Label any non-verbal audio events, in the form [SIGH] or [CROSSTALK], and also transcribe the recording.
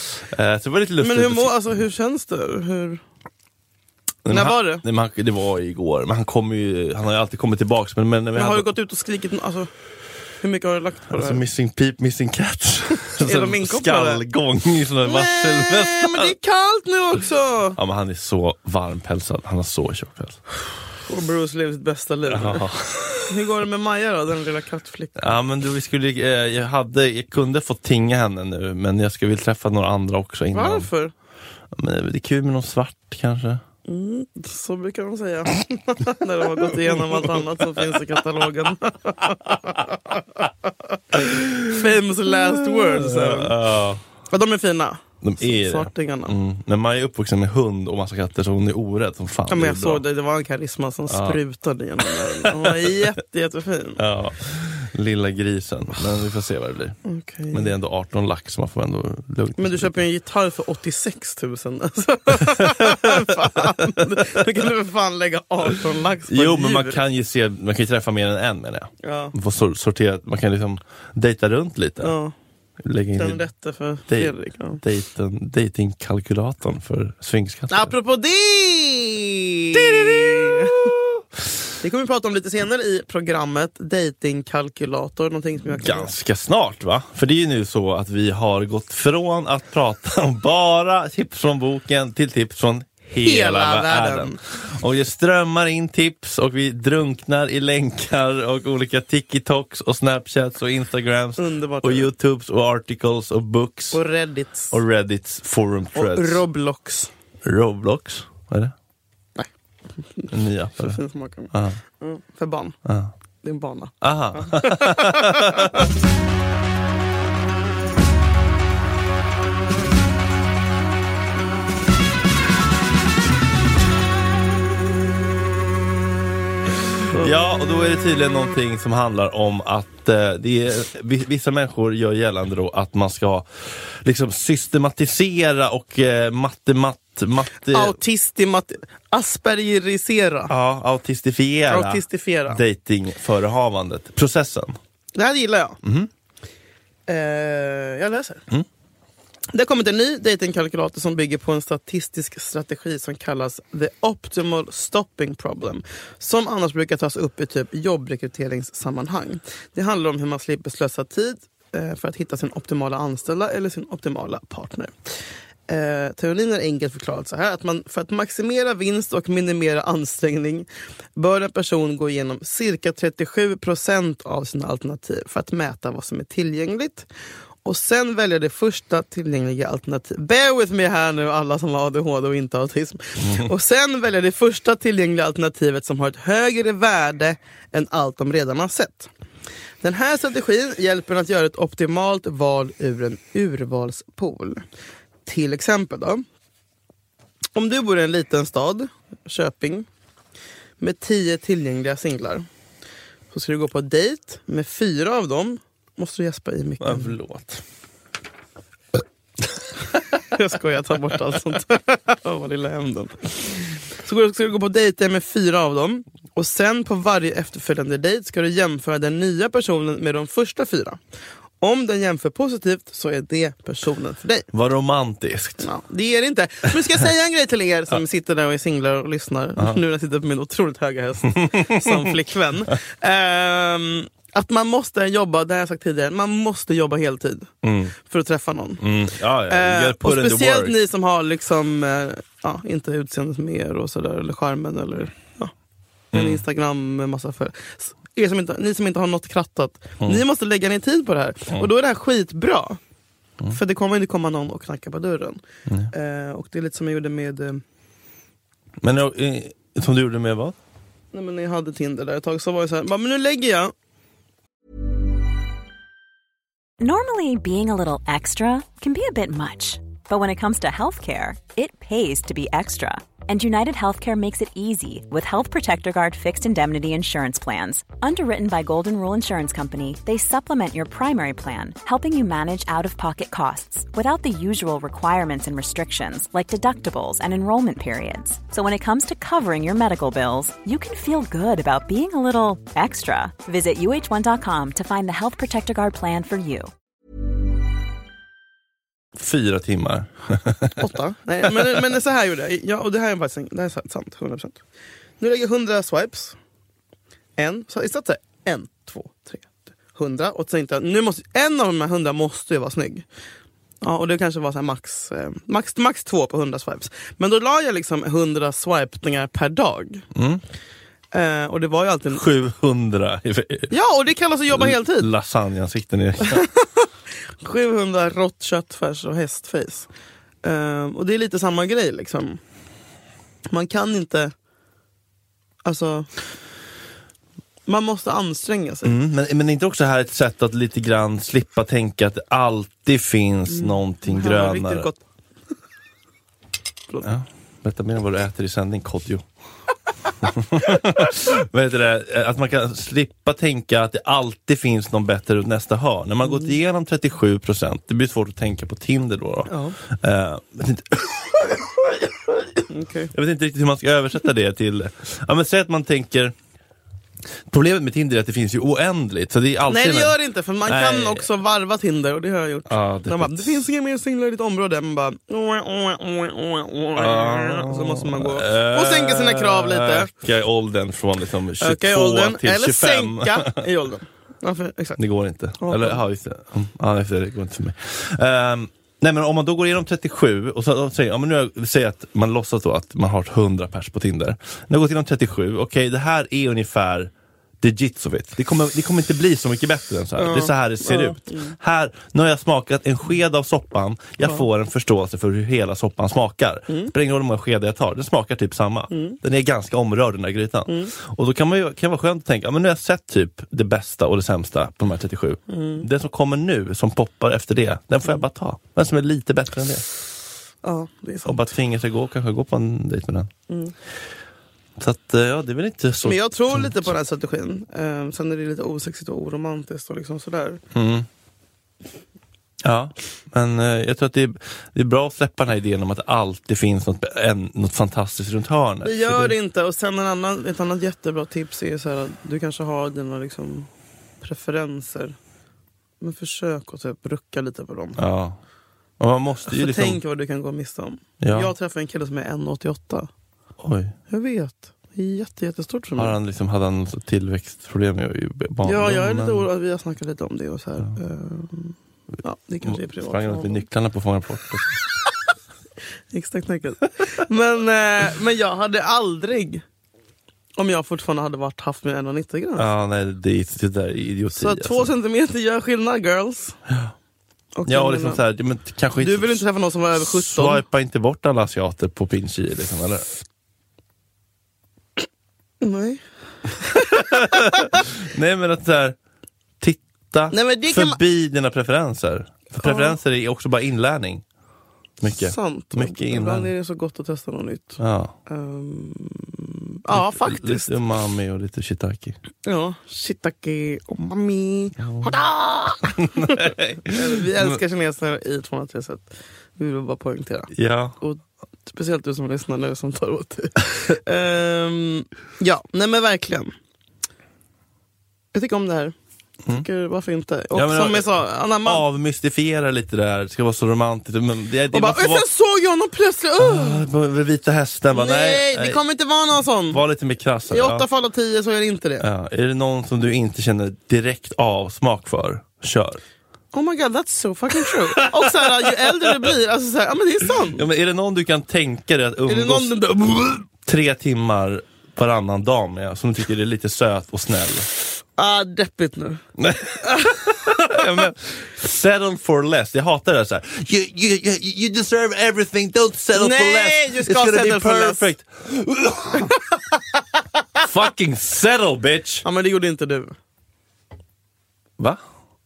Så det var lite lustigt. Men hur, mår, alltså, hur känns det? Hur? Nej, men när han- var det? Nej, men han, det var igår, men han kommer ju, han har ju alltid kommit tillbaks. Men, men, men Men har han- du gått ut och skrikit? Alltså, hur mycket har du lagt på det Alltså här? missing peep, missing catch. [LAUGHS] Är de inkopplade? Skallgång i sån där Nej, men det varselvästar. är kallt nu också! Ja men han är så varmpälsad, han har så tjock päls. Och Bruce lever sitt bästa liv. Ja. Hur går det med Maja då, den lilla kattflickan? Ja men du, vi skulle, eh, jag, hade, jag kunde få tinga henne nu men jag skulle vilja träffa några andra också innan. Varför? Men det är kul med någon svart kanske. Mm, så brukar de säga [LAUGHS] när de har gått igenom allt annat som finns i katalogen. [LAUGHS] Famous last words. säger de. Ja, Ja, de är fina, de är det. svartingarna. Mm. Men man är uppvuxen med hund och massa katter så hon är orädd som fan. Ja, men Det är jag bra. såg det, det var en karisma som Ja. sprutade genom den. Hon var jätte, jättefin. Ja, lilla grisen. Men vi får se vad det blir. Okej. Men det är ändå 18 lax så man får ändå lugnt. Mm. Men du köper ju en gitarr för 86 000. Alltså. fan. Då kan du för fan lägga 18 lax på Jo ett men man djur. kan ju se, man kan ju träffa mer än en menar jag. Ja. Man, får sor- sortera, man kan liksom dejta runt lite. Ja, Lägga in den i rätte för Fredrik. Ja. dejten, datingkalkylatorn för swingskatter. Apropå det! Det kommer vi prata om lite senare i programmet. Datingkalkylator, någonting som jag kan... Ganska snart va? För det är ju nu så att vi har gått från att prata om bara tips från boken till tips från hela, Hela världen. världen. Och det strömmar in tips och vi drunknar i länkar och olika TikToks och Snapchats och Instagrams Underbart. och Youtubes och articles och books Och Reddits. och Reddits forum threads. Och Roblox. Roblox, vad är det? Nej. En ny app Så eller? fin smak. Ah, Mm, för barn. ah. Det är en bana. Aha. Ja, och då är det tydligen någonting som handlar om att eh, det är, vi- vissa människor gör gällande då att man ska liksom systematisera och eh, matemat... Matte, Autistimat... Aspergerisera. ja, autistifiera Autistifiera. Mm. datingförehavandet, processen. Det här gillar jag. Eh, jag läser. Det har kommit en ny datingkalkylator som bygger på en statistisk strategi som kallas the optimal stopping problem. Som annars brukar tas upp i typ jobbrekryteringssammanhang. Det handlar om hur man slipper slösa tid eh, för att hitta sin optimala anställda eller sin optimala partner. Eh, teorin är enkelt förklarat så här att man för att maximera vinst och minimera ansträngning bör en person gå igenom cirka 37 procent av sina alternativ för att mäta vad som är tillgängligt och sen välja det första tillgängliga alternativet. Bear with me här nu alla som har ADHD och inte autism. Och sen välja det första tillgängliga alternativet som har ett högre värde än allt de redan har sett. Den här strategin hjälper en att göra ett optimalt val ur en urvalspool. Till exempel då. Om du bor i en liten stad, Köping, med 10 tillgängliga singlar. Så ska du gå på dejt med fyra av dem. Måste du gäspa i mycket? Ja, förlåt. [LAUGHS] Jag skojar, ta bort allt sånt. [LAUGHS] Åh, vad lilla hämnden. Så går- ska du gå på dejter med fyra av dem och sen på varje efterföljande dejt ska du jämföra den nya personen med de första fyra. Om den jämför positivt så är det personen för dig. Vad romantiskt. Ja, det är det inte. Nu ska jag säga en grej till er som sitter där och är singlar och lyssnar. Nu när jag sitter på min otroligt höga häst som flickvän. Ehm, att man måste jobba, det har jag sagt tidigare, man måste jobba heltid för att träffa någon. Mm. Ja, ja. Eh, Gör och put in the speciellt work. ni som har liksom, eh, ja, inte utseendet med er och sådär, eller skärmen eller ja, en Mm. Instagram med massa följare. S- Er Mm. som inte, ni som inte har något krattat, ni måste lägga ner tid på det här. Och då är det här skitbra. Mm. För det kommer inte komma någon och knacka på dörren. Nej. Eh, och det är lite som jag gjorde med eh, Men eh, som du gjorde med vad? Nej, men när jag hade Tinder där ett tag så var jag så här, bara, men nu lägger jag. Normally, being a little extra can be a bit much, but when it comes to healthcare, it pays to be extra. And United Healthcare makes it easy with Health Protector Guard fixed indemnity insurance plans. Underwritten by Golden Rule Insurance Company, they supplement your primary plan, helping you manage out of pocket costs without the usual requirements and restrictions like deductibles and enrollment periods. So when it comes to covering your medical bills, you can feel good about being a little extra. Visit uh1.com to find the Health Protector Guard plan for you. Fyra timmar. Åtta. Nej, men, [LAUGHS] men så här gjorde jag. Ja, och det här är faktiskt en- det här är sant. 100%. Nu lägger jag 100 swipes. En. Så istället så här, en, två, tre, hundra. Och så tänkte jag, nu måste, en av de här hundra måste ju vara snygg. Ja, och det kanske var så här max, eh, max, max två på 100 swipes. Men då la jag liksom 100 swipningar per dag. Eh, och det var ju alltid... 700 Ja, och det kallas att jobba heltid. lasagneansikten. [LAUGHS] i- 700 rått köttfärs och hästfejs. Ehm, och det är lite samma grej liksom. Man kan inte... Alltså... Man måste anstränga sig. Mm, men, men är inte också här ett sätt att lite grann slippa tänka att det alltid finns någonting Mm. Det här var riktigt grönare? gott. Ja. Berätta mer om vad du äter i sändning, Kodjo. [LAUGHS] vad heter det? Att man kan slippa tänka att det alltid finns någon bättre runt nästa hörn. När man gått Mm. igenom 37 procent, det blir svårt att tänka på Tinder då. då. Ja, Eh, jag, vet inte, okej. jag vet inte riktigt hur man ska översätta det till... Ja, men säg att man tänker... Problemet med Tinder är att det finns ju oändligt. Så det är alltid Nej det en- gör det inte, för man Nej. kan också varva Tinder och det har jag gjort. Ja, det- det, bara, det finns inga mer singlar i ditt område. Man bara... Ah. Alltså, Så måste man gå och sänka sina krav lite. eh, Öka åldern från liksom 22 Öka i åldern, till eller 25. sänka i åldern. Ja, för, [LAUGHS] exakt. Det går inte. Ja. Eller, ja, just det. Mm, Ja, just det, det går inte för mig. Ehm, nej, men om man då går igenom 37 och så, och säger, ja, men nu har jag, säger att man låtsas då att man har 100 pers på Tinder. Nu har jag gått igenom 37, okej det här är ungefär the gist of it. Det kommer, det kommer inte bli så mycket bättre än så här. Det är så här det ser Ja. ut. Här, nu har jag smakat en sked av soppan, jag får en förståelse för hur hela soppan smakar. Mm. Det spelar ingen roll hur många skedar jag tar, den smakar typ samma. Den är ganska omrörd den här grytan. Mm. Och då kan, man ju, kan det vara skönt att tänka, ja, men nu har jag sett typ det bästa och det sämsta på de här 37. Mm. Det som kommer nu, som poppar efter det, den får jag bara ta. Den som är lite bättre än det. Ja, det är sant. Och bara tvinga sig gå, kanske gå på en dejt med den. Så att, eh, ja, det är väl inte så... Mm. Men jag tror lite på den här strategin. Eh, sen är det lite osexigt och oromantiskt och liksom sådär. Mm. Ja, men eh, jag tror att det är, det är bra att släppa den här idén om att det alltid finns något, be- en, något fantastiskt runt hörnet. Det gör För det inte. Och sen en annan, ett annat jättebra tips är så här, att du kanske har dina liksom, preferenser. Men försök att typ rucka lite på dem. Ja. Och man måste ju För liksom... Alltså, Tänk vad du kan gå miste om. Ja. Jag träffade en kille som är 1,88. Oj, Jag vet. Det är jätte, jättestort för mig. har han liksom, hade han något tillväxtproblem i i barndomen? Ja, jag är lite orolig. Vi har snackat lite om det. Och så här. Ehm, ja, det kanske är privat. Sprang runt med nycklarna på Fångarna på fortet. [LAUGHS] Exakt snacket. men, eh, men jag hade aldrig, om jag fortfarande hade varit haft med 1,90 gräns. Ja, nej, det, är- det där är idioti. alltså. så två centimeter gör skillnad girls. Och Ja, jag och liksom menar, så här, men t- kanske du vill inte träffa någon som var över 17? Swipa inte bort alla asiater på Pinchi liksom, eller? Nej. Nej men att såhär, titta Nej, men det kan förbi dina preferenser. För preferenser är också bara inlärning. Mycket. Sant. Mycket Ibland är inlärning. det så gott att testa något nytt. Ja. Ehm, ja, faktiskt. Lite umami och lite shiitake. Ja. Shiitake, omami, [LAUGHS] hoda! Vi älskar kineser i 203 sätt. Vi vill bara poängtera. Ja. Och speciellt du som lyssnar nu som tar åt dig. [LAUGHS] Ehm, ja, nej men verkligen. Jag tycker om det här. Tycker, Varför inte? Och Mm. Ja, men- som jag sa, anamma. Avmystifiera lite det här, det ska vara så romantiskt. Men det, det och bara, måste "Oj, sen såg jag honom plötsligt! Uh! vara, Med vita hästen, bara, nej, nej, det kommer inte vara någon sån. Var lite mer krass. här, I åtta Ja. fall av tio så är det inte det. Ja. Är det någon som du inte känner direkt avsmak för, kör. Oh my god, that's so fucking true. och så här, ju äldre du blir, alltså så här, ja men det är sant. Ja, men är det någon du kan tänka dig att Är det umgås någon den där... tre timmar varannan dag med, som du tycker är lite söt och snäll? Ah, deppigt nu. [LAUGHS] Ja, men, settle for less. Jag hatar det här, så här. You, you, you, you deserve everything, don't settle for Nej, less. du ska settle for less. [LAUGHS] Fucking settle bitch! Ja, men det gjorde inte du. Va?